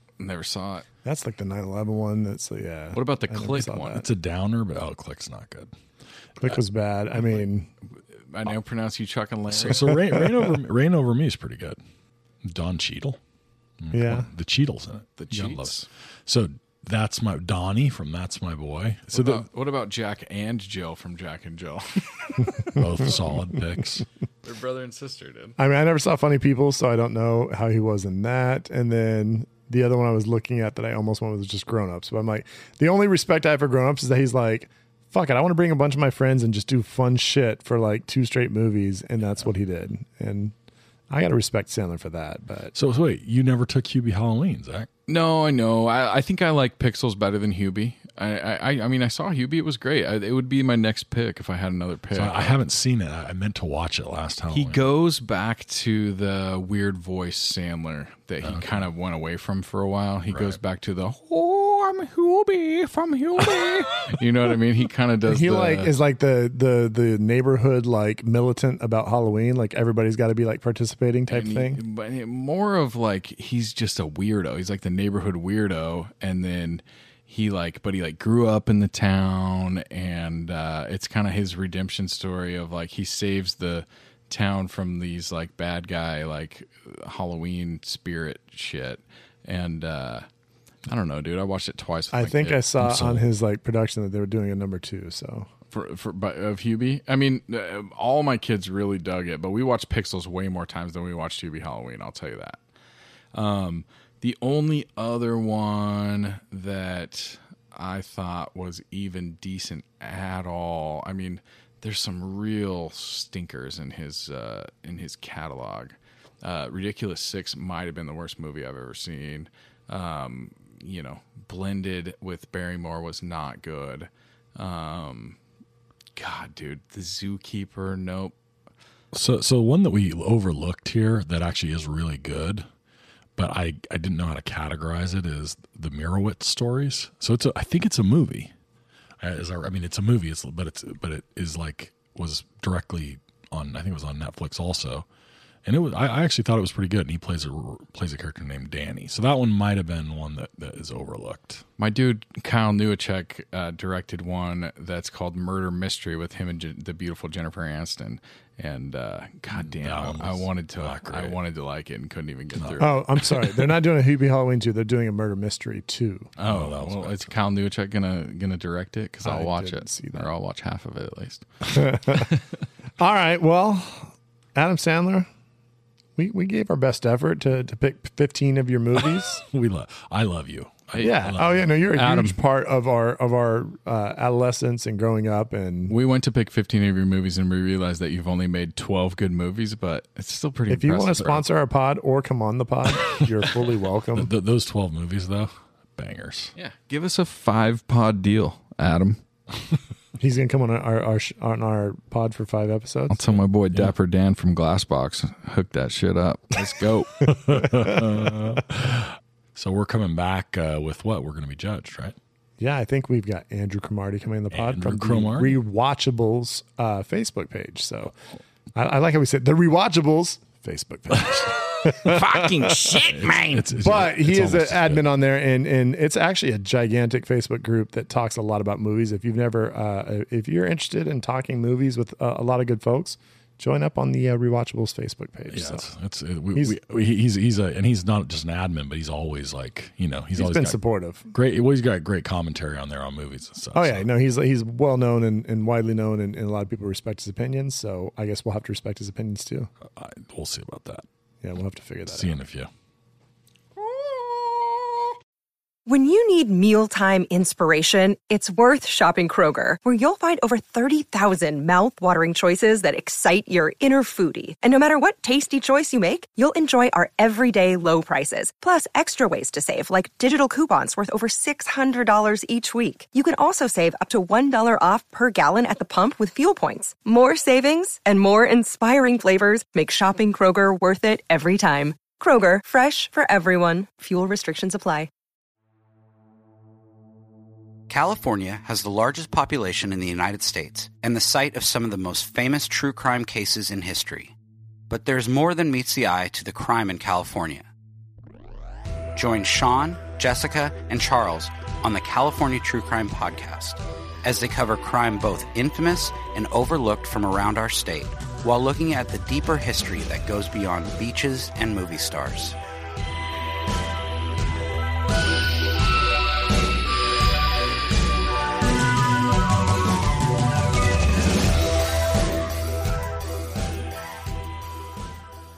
Never saw it. That's like the 9/11 one. That's yeah. What about the I never Click saw one? that. It's a downer, but oh, click's not good. Click was bad. I mean, I now pronounce you Chuck and Larry. So rain, rain over rain over me is pretty good. Don Cheadle, yeah. the Cheadle's in it. The You gotta Cheats. love it. So that's my Donnie from That's My Boy. So What the, about- Uh, what about Jack and Jill from Jack and Jill? both solid picks. They're brother and sister, dude. I mean, I never saw Funny People, so I don't know how he was in that. And then the other one I was looking at that I almost went with was just Grown Ups. But I'm like, the only respect I have for Grown Ups is that he's like, fuck it, I want to bring a bunch of my friends and just do fun shit for like two straight movies, and that's what he did. And I gotta respect Sandler for that. But So, so wait, you never took QB Halloween, Zach? No, I know. I, I think I like Pixels better than Hubie. I, I, I- I mean, I saw Hubie. It was great. I, it would be my next pick if I had another pick. So I, I haven't seen it. I, I meant to watch it last Halloween. Uh-uh. he goes back to the weird voice Sandler that he kind of went away from for a while. He goes back to the "Oh, I'm Hubie from Hubie." you know what I mean? He kind of does. he the, like is like the the the neighborhood like militant about Halloween, like everybody's got to be like participating type And he- thing. But he- more of like he's just a weirdo. He's like the neighborhood weirdo, and then he like, but he like grew up in the town, and uh, it's kind of his redemption story of like he saves the town from these like bad guy like Halloween spirit shit, and uh, I don't know, dude. I watched it twice. With I my think kid I saw on his like production that they were doing a number two. So for, for by, of Hubie. I mean, uh, all my kids really dug it, but we watched Pixels way more times than we watched Hubie Halloween. I'll tell you that. Um, the only other one that I thought was even decent at all. I mean, there's some real stinkers in his uh, in his catalog. Uh, Ridiculous Six might have been the worst movie I've ever seen. Um, you know, blended with Barrymore was not good. Um, God, dude, the Zookeeper. Nope. So, so one that we overlooked here that actually is really good, but I, I didn't know how to categorize it is the Mirowitz stories. So it's a, I think it's a movie. As I, I mean, it's a movie. It's but it's but it is like was directly on. I think it was on Netflix also, and it was. I, I actually thought it was pretty good. And he plays a plays a character named Danny. So that one might have been one that, that is overlooked. My dude Kyle Newacek uh, directed one that's called Murder Mystery with him and J- the beautiful Jennifer Aniston. And uh, God damn, That one I, I was wanted to, not I great. wanted to like it and couldn't even get through. it. Oh, I'm sorry. They're not doing a Hubie Halloween 2. They're doing a murder mystery 2. Oh, well, is Kyle Newacek gonna gonna direct it? Because I'll I watch didn't it, see that. or I'll watch half of it at least. All right. Well, Adam Sandler, we, we gave our best effort to, to pick 15 of your movies. We love. I love you. I, I yeah. love Oh yeah. No, you're a Adam. huge part of our of our uh, adolescence and growing up. And We went to pick 15 of your movies and we realized that you've only made 12 good movies, but it's still pretty if you want to impressive. sponsor our pod or come on the pod, you're fully welcome. Th- those twelve movies though, bangers. Yeah, give us a five pod deal, Adam. He's gonna come on our, our sh- on our pod for five I'll episodes. tell my boy Dapper Dan from Glassbox, hook that shit up. Let's go. So we're coming back uh, with what we're going to be judged, right? Yeah, I think we've got Andrew Cromarty coming on the pod Andrew from Cromarty? the Rewatchables uh, Facebook page. So I, I like how we said the Rewatchables Facebook page. It's, it's- but it's he is an almost as good. admin on there, and and it's actually a gigantic Facebook group that talks a lot about movies. If you've never, uh, if you're interested in talking movies with uh, a lot of good folks, join up on the uh, Rewatchables Facebook page. Yeah, so. it's, it's it, we, He's- we, we, he's he's a and he's not just an admin, but he's always like you know he's, He's always been got supportive. great. Well, he's got great commentary on there on movies and stuff. Oh yeah, no, he's he's well known and, and widely known, and, and a lot of people respect his opinions. So I guess we'll have to respect his opinions too. so uh, I, we'll see about that. Yeah, we'll have to figure that out. See you in a few. When you need mealtime inspiration, it's worth shopping Kroger, where you'll find over 30,000 mouthwatering choices that excite your inner foodie. And no matter what tasty choice you make, you'll enjoy our everyday low prices, plus extra ways to save, like digital coupons worth over $600 each week. You can also save up to $1 off per gallon at the pump with fuel points. More savings and more inspiring flavors make shopping Kroger worth it every time. Kroger, fresh for everyone. Fuel restrictions apply. California has the largest population in the United States and the site of some of the most famous true crime cases in history. But there's more than meets the eye to the crime in California. Join Sean, Jessica, and Charles on the California True Crime Podcast as they cover crime both infamous and overlooked from around our state while looking at the deeper history that goes beyond beaches and movie stars.